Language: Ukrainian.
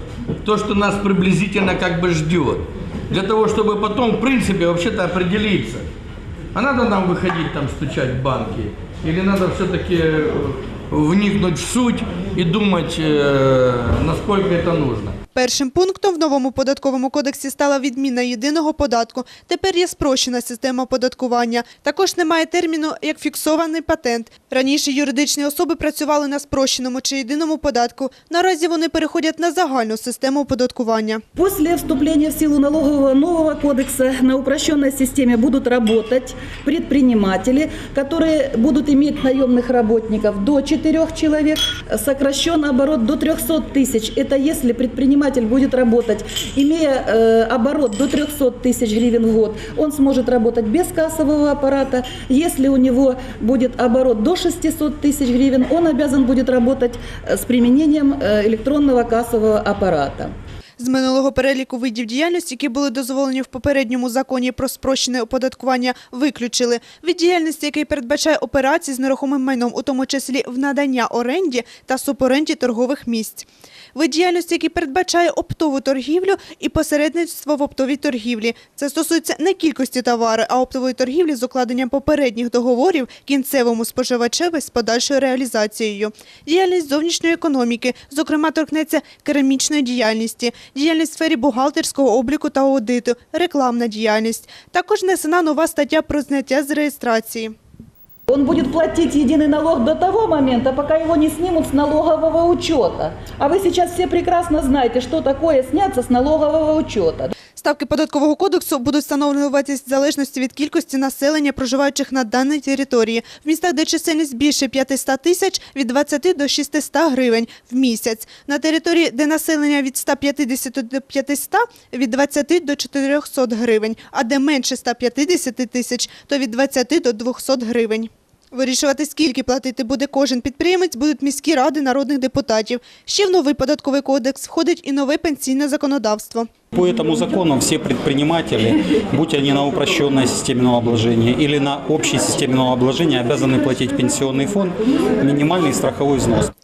те, що нас приблизительно как бы ждет, для того, щоб потім, в принципі, вообще-то определиться. А треба нам виходити там стучати в банки, чи треба все-таки э, вникнути в суть і думати, э, наскільки це потрібно. Першим пунктом в новому податковому кодексі стала відміна єдиного податку. Тепер є спрощена система податкування. Також немає терміну як фіксований патент. Раніше юридичні особи працювали на спрощеному чи єдиному податку. Наразі вони переходять на загальну систему податкування. Після вступлення в силу налогового нового кодексу на упрощеній системі будуть працювати підприємці, які будуть мати найомних працівників до 4 чоловік, сокращений оборот до 300 тисяч. Це якщо підприємець предприниматель будет работать, имея э, оборот до 300 тысяч гривен в год, он сможет работать без кассового аппарата. Если у него будет оборот до 600 тысяч гривен, он обязан будет работать э, с применением э, электронного кассового аппарата. З минулого переліку видів діяльності, які були дозволені в попередньому законі про спрощене оподаткування, виключили. Від діяльності, який передбачає операції з нерухомим майном, у тому числі в надання оренді та суборенді торгових місць. Вид діяльності, який передбачає оптову торгівлю і посередництво в оптовій торгівлі. Це стосується не кількості товару, а оптової торгівлі з укладенням попередніх договорів кінцевому споживачеві з подальшою реалізацією. Діяльність зовнішньої економіки, зокрема, торкнеться керамічної діяльності, діяльність в сфері бухгалтерського обліку та аудиту, рекламна діяльність. Також внесена нова стаття про зняття з реєстрації. Он будет платить единый налог до того момента, пока его не снимут с налогового учета. А вы сейчас все прекрасно знаете, что такое сняться с налогового учета. Ставки податкового кодексу будуть встановлюватись в залежності від кількості населення, проживаючих на даній території. В містах, де чисельність більше 500 тисяч – від 20 до 600 гривень в місяць. На території, де населення від 150 до 500 – від 20 до 400 гривень, а де менше 150 тисяч – то від 20 до 200 гривень. Вирішувати, скільки платити буде кожен підприємець, будуть міські ради народних депутатів. Ще в новий податковий кодекс входить і нове пенсійне законодавство. По этому закону всі предприниматели, будь они на упрощенной системе налогообложения или на общій системі налогообложения, обязаны платити пенсионный фонд, мінімальний страховий взнос.